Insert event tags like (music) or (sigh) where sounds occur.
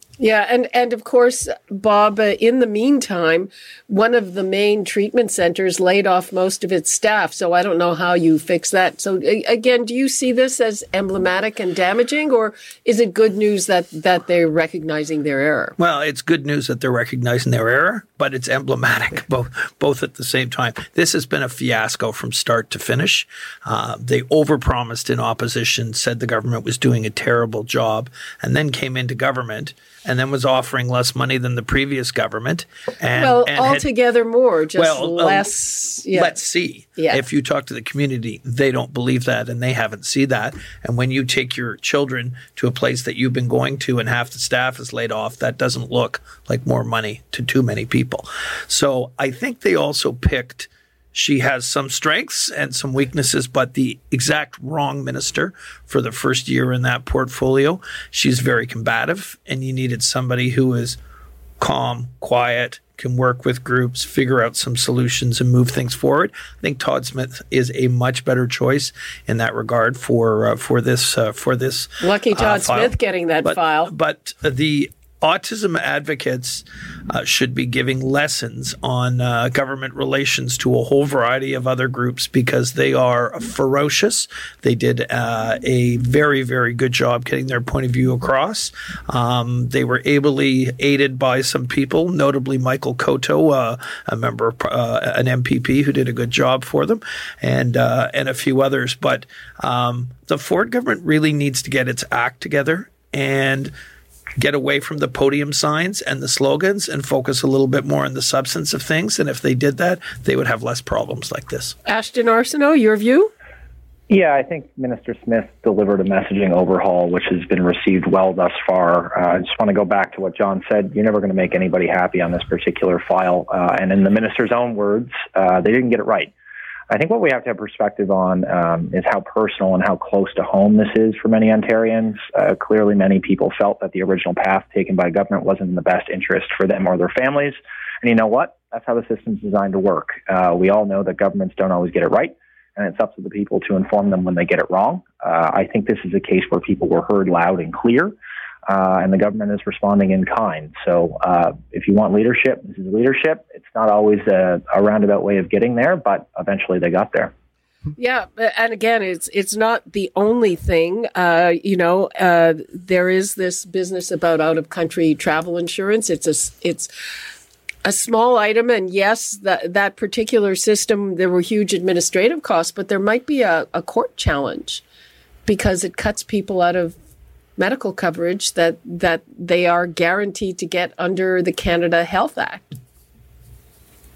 Yeah, and and of course, Bob. Uh, in the meantime, one of the main treatment centers laid off most of its staff. So I don't know how you fix that. So again, do you see this as emblematic and damaging, or is it good news that that they're recognizing their error? Well, it's good news that they're recognizing their error, but it's emblematic (laughs) both both at the same time. This has been a fiasco from start to finish. Uh, they overpromised in opposition, said the government was doing a terrible job, and then came into government and then was offering less money than the previous government. And, well, and altogether had, more, just well, less. Uh, yeah. Let's see. Yeah. If you talk to the community, they don't believe that and they haven't seen that. And when you take your children to a place that you've been going to and half the staff is laid off, that doesn't look like more money to too many people. So I think they also picked – she has some strengths and some weaknesses, but the exact wrong minister for the first year in that portfolio. She's very combative, and you needed somebody who is calm, quiet, can work with groups, figure out some solutions, and move things forward. I think Todd Smith is a much better choice in that regard for uh, for this uh, for this. Lucky uh, Todd Smith getting that but, file. But the autism advocates uh, should be giving lessons on uh, government relations to a whole variety of other groups because they are ferocious. They did uh, a very, very good job getting their point of view across. Um, they were ably aided by some people, notably Michael Coteau, uh, a member, uh, an MPP who did a good job for them, and uh, and a few others. But um, the Ford government really needs to get its act together and get away from the podium signs and the slogans and focus a little bit more on the substance of things. And if they did that, they would have less problems like this. Ashton Arsenault, your view? Yeah, I think Minister Smith delivered a messaging overhaul, which has been received well thus far. Uh, I just want to go back to what John said. You're never going to make anybody happy on this particular file. Uh, and in the minister's own words, uh, they didn't get it right. I think what we have to have perspective on um, is how personal and how close to home this is for many Ontarians. Uh, clearly, many people felt that the original path taken by government wasn't in the best interest for them or their families. And you know what? That's how the system's designed to work. Uh, we all know that governments don't always get it right, and it's up to the people to inform them when they get it wrong. Uh, I think this is a case where people were heard loud and clear uh, and the government is responding in kind. So, uh, if you want leadership, this is leadership. Not always a, a, roundabout way of getting there, but eventually they got there. Yeah, and again, it's it's not the only thing. Uh, you know, uh, there is this business about out of country travel insurance. It's a it's a small item, and yes, that that particular system there were huge administrative costs, but there might be a, a court challenge because it cuts people out of medical coverage that that they are guaranteed to get under the Canada Health Act.